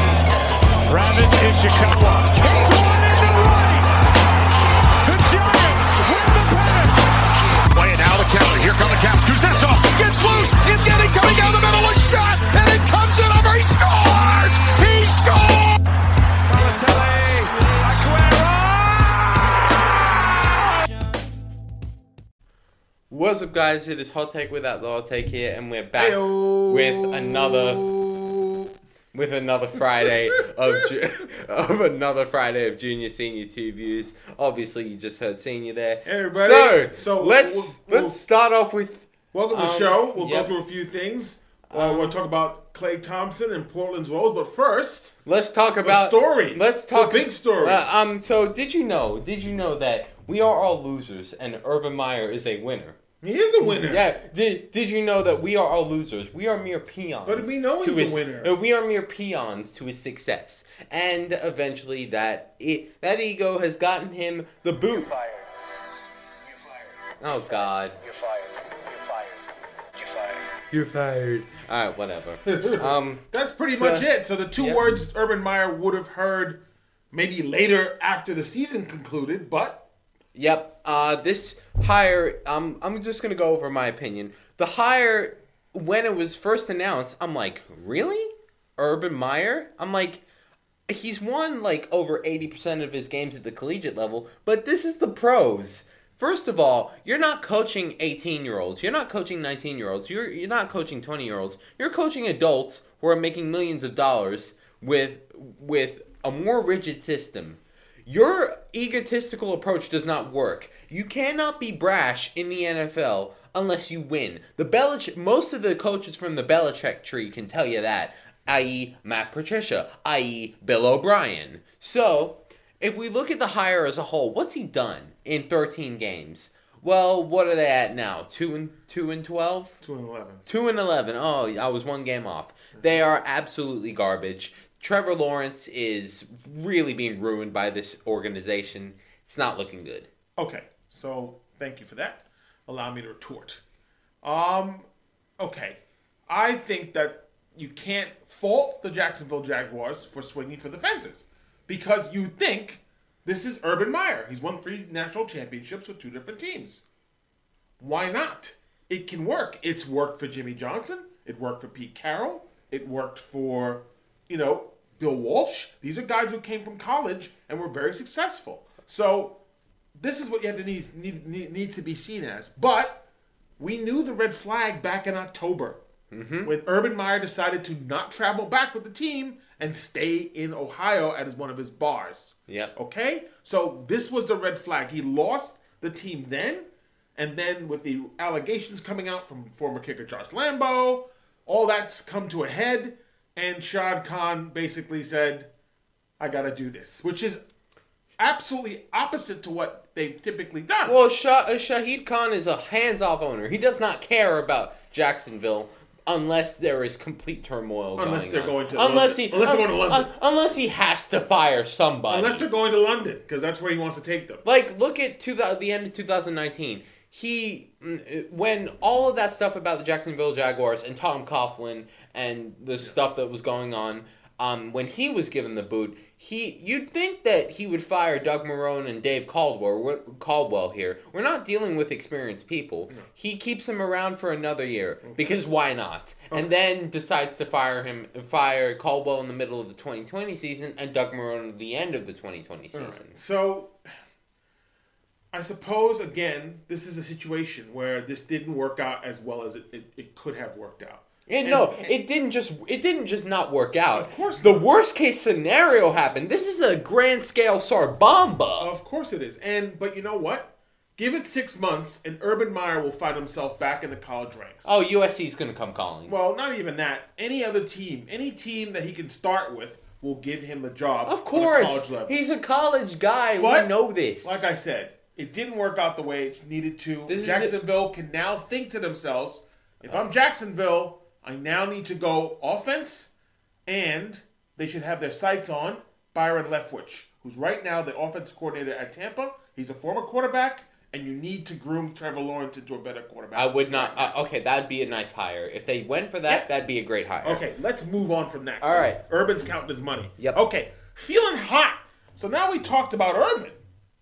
the win. Travis Ishikawa. Hits one into right. The Giants win the pennant. Way now the counter. Here come the Caps. Kuznetsov gets loose. It's getting coming down the middle. A shot, and it comes in over. He scores. He scores. What's up, guys? It is Hot Take without the Hot Take here, and we're back with another with another Friday of ju- of another Friday of Junior Senior Two views. Obviously, you just heard Senior there. everybody. So, So, let's w- w- let's start off with Welcome to the Um, show. We'll yep. Um, go through a few things. Uh, we'll talk about Clay Thompson and Portland's roles, but first, let's talk about story. Let's The talk big story. Uh, um. So did you know? Did you know that we are all losers, and Urban Meyer is a winner. he is a winner. Yeah. Did Did you know that we are all losers? We are mere peons. But we know to he's a his- winner. uh, We are mere peons to his success, and eventually that it, that ego has gotten him the boot. fired. You're fired. Oh God. You're fired. You're fired. You're fired. You're fired. All right. Whatever. um. That's pretty So- much it. So the two Yep. words Urban Meyer would have heard maybe later after the season concluded, but Yep. Uh, this hire, um, I'm just gonna go over my opinion. The hire, when it was first announced, I'm like, really? Urban Meyer? I'm like, he's won like over 80% of his games at the collegiate level, but this is the pros. First of all, you're not coaching 18 year olds. You're not coaching 19 year olds. You're you're not coaching 20 year olds. You're coaching adults who are making millions of dollars with with a more rigid system. Your egotistical approach does not work. You cannot be brash in the NFL unless you win. The Belich- most of the coaches from the Belichick tree can tell you that, i.e., Matt Patricia, i.e., Bill O'Brien. So, if we look at the hire as a whole, what's he done in 13 games? Well, what are they at now? Two and two and twelve. 2 and 11. Two and eleven. Oh, I was one game off. They are absolutely garbage. Trevor Lawrence is really being ruined by this organization. It's not looking good. Okay, so thank you for that. Allow me to retort. Um, okay, I think that you can't fault the Jacksonville Jaguars for swinging for the fences because you think this is Urban Meyer. He's won three national championships with two different teams. Why not? It can work. It's worked for Jimmy Johnson. It worked for Pete Carroll. It worked for, you know, Bill Walsh. These are guys who came from college and were very successful. So this is what you have to need, need, need, need to be seen as. But we knew the red flag back in October when Urban Meyer decided to not travel back with the team and stay in Ohio at his- one of his bars. Yep. Okay? So this was the red flag. He lost the team then, and then with the allegations coming out from former kicker Josh Lambo, all that's come to a head, and Shad Khan basically said, I gotta do this, which is absolutely opposite to what they've typically done. Well, Shah- uh, Shahid Khan is a hands-off owner. He does not care about Jacksonville unless there is complete turmoil. Unless going they're on. going to unless London. he Unless they're un- going to London. un- unless he has to fire somebody. Unless they're going to London, because that's where he wants to take them. Like, look at two, the end of 2019. He, mm, when all of that stuff about the Jacksonville Jaguars and Tom Coughlin and the stuff that was going on, um, when he was given the boot, he, you'd think that he would fire Doug Marone and Dave Caldwell. We're- Caldwell here. We're not dealing with experienced people. He keeps him around for another year because why not? And then decides to fire him, fire Caldwell in the middle of the 2020 season and Doug Marone at the end of the 2020 season. So, I suppose again, this is a situation where this didn't work out as well as it, it, it could have worked out. Yeah, no, it didn't just it didn't just not work out. Of course the not. worst case scenario happened. This is a grand scale Sarbamba. Of course it is. And but you know what? Give it six months, and Urban Meyer will find himself back in the college ranks. Oh, USC's gonna come calling. Well, not even that. Any other team, any team that he can start with, will give him a job. on of a course, college level. he's a college guy. But- we know this. Like I said, it didn't work out the way it needed to. This is Jacksonville can now think to themselves, If I'm Jacksonville, I now need to go offense, and they should have their sights on Byron Leftwich, who's right now the offense coordinator at Tampa. He's a former quarterback, and you need to groom Trevor Lawrence into a better quarterback. I would not. Uh, okay, that'd be a nice hire. If they went for that, Yeah. that'd be a great hire. Okay, let's move on from that. All right. Urban's counting his money. Yep. Okay, feeling hot. So now we talked about Urban.